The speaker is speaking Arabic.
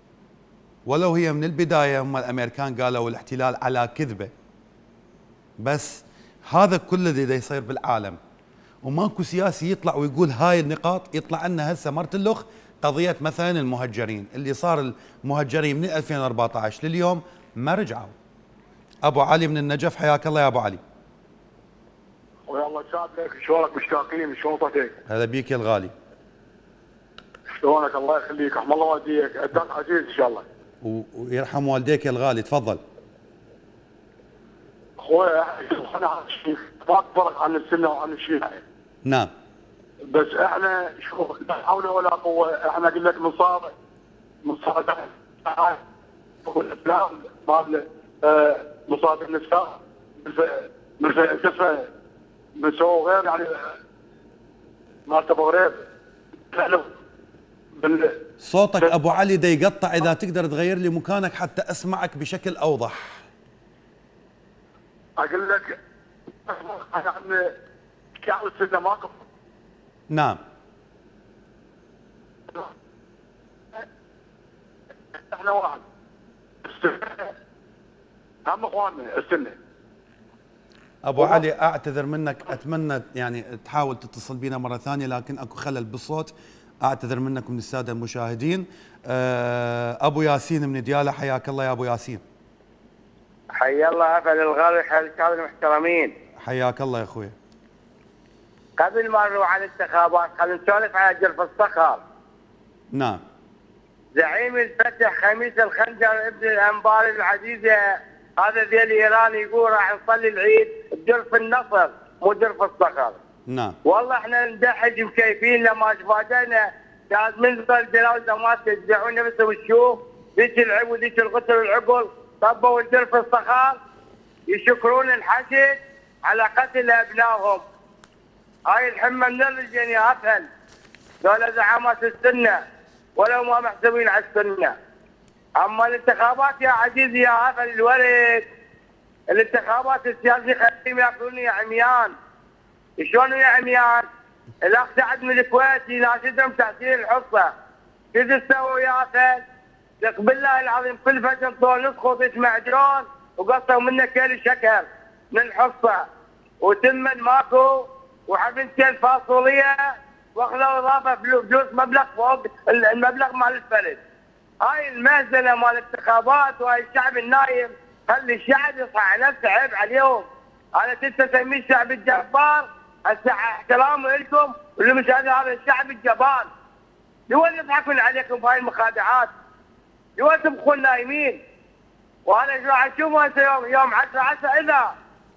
ولو هي من البداية هم الأمريكان قالوا الاحتلال على كذبة. بس هذا كل اللي دا يصير بالعالم وماكو سياسي يطلع ويقول هاي النقاط يطلع عنا هسه مرتلخ قضية مثلا المهجرين اللي صار المهجرين من 2014 لليوم ما رجعوا. أبو علي من النجف حياك الله يا أبو علي. والله شادك شلونك مشتاقين شلونك هلا بيك يا الغالي. شلونك الله يخليك رحم الله والديك أداك عزيز إن شاء الله و- ويرحم والديك يا الغالي تفضل. أخوي ما فرق عن السنة وعن الشيعه نعم بس إحنا شوف لا حول ولا قوه إحنا قلت لك نصارى مصادر والافلام مال آه، مصادر النساء مثل مثل من سووا غير يعني مال ابو غريب صوتك ابو علي دا يقطع اذا تقدر تغير لي مكانك حتى اسمعك بشكل اوضح أقول لك يعني كعب السنة ماكو نعم. إحنا واحد هم اخواننا السنة أبو علي أعتذر منك أتمنى يعني تحاول تتصل بنا مرة ثانية لكن أكو خلل بالصوت. أعتذر منك ومن السادة المشاهدين. آه، أبو ياسين من ديالة حياك الله يا أبو ياسين. حي الله افل الغالي حي الشعب المحترمين. حياك الله يا أخوي. قبل ما نروح على الانتخابات خلينا نسولف على جرف الصخر. نعم. زعيم الفتح خميس الخنجر ابن الأنبار العزيزه هذا ذي الايراني يقول راح نصلي العيد بجرف النصر مو جرف الصخر. نعم. والله إحنا ندحج مكيفين لما تفاجئنا كانت من الجلاوزه ما تجزعون نفسه وشوف ذيك العب وذيك الغتر والعقل طبوا الجرف الصخر يشكرون الحشد على قتل أبنائهم. هاي الحمى من الرجال يا أفهل. دولة زعامات السنة ولو ما محسوبين على السنة. أما الانتخابات يا عزيزي يا افهل الولد الانتخابات السياسية خليهم ياكلون يا عميان. شلون يا عميان؟ الأخ سعد من الكويت يناشدهم تحسين الحصة. شو تسووا يا أخي؟ لك بالله العظيم كل فجر طول خطيط معجون وقصوا منه كيل شكر من الحصة. وتما ماكو وحبنتين فاصوليه واخذوا اضافه فلو- فلوس مبلغ فوق ال- المبلغ مال الفلس. هاي المهزلة مال الانتخابات وهاي الشعب النايم خلي الشعب يصحى على نفسه عيب عليهم. أنا كنت اسميه الشعب الجبار هسه احترامي لكم واللي مش هذا الشعب الجبان. لوين يضحكون عليكم بهاي المخادعات؟ لوين تبقون نايمين؟ وأنا شو هسه يوم يوم 10 10 اذا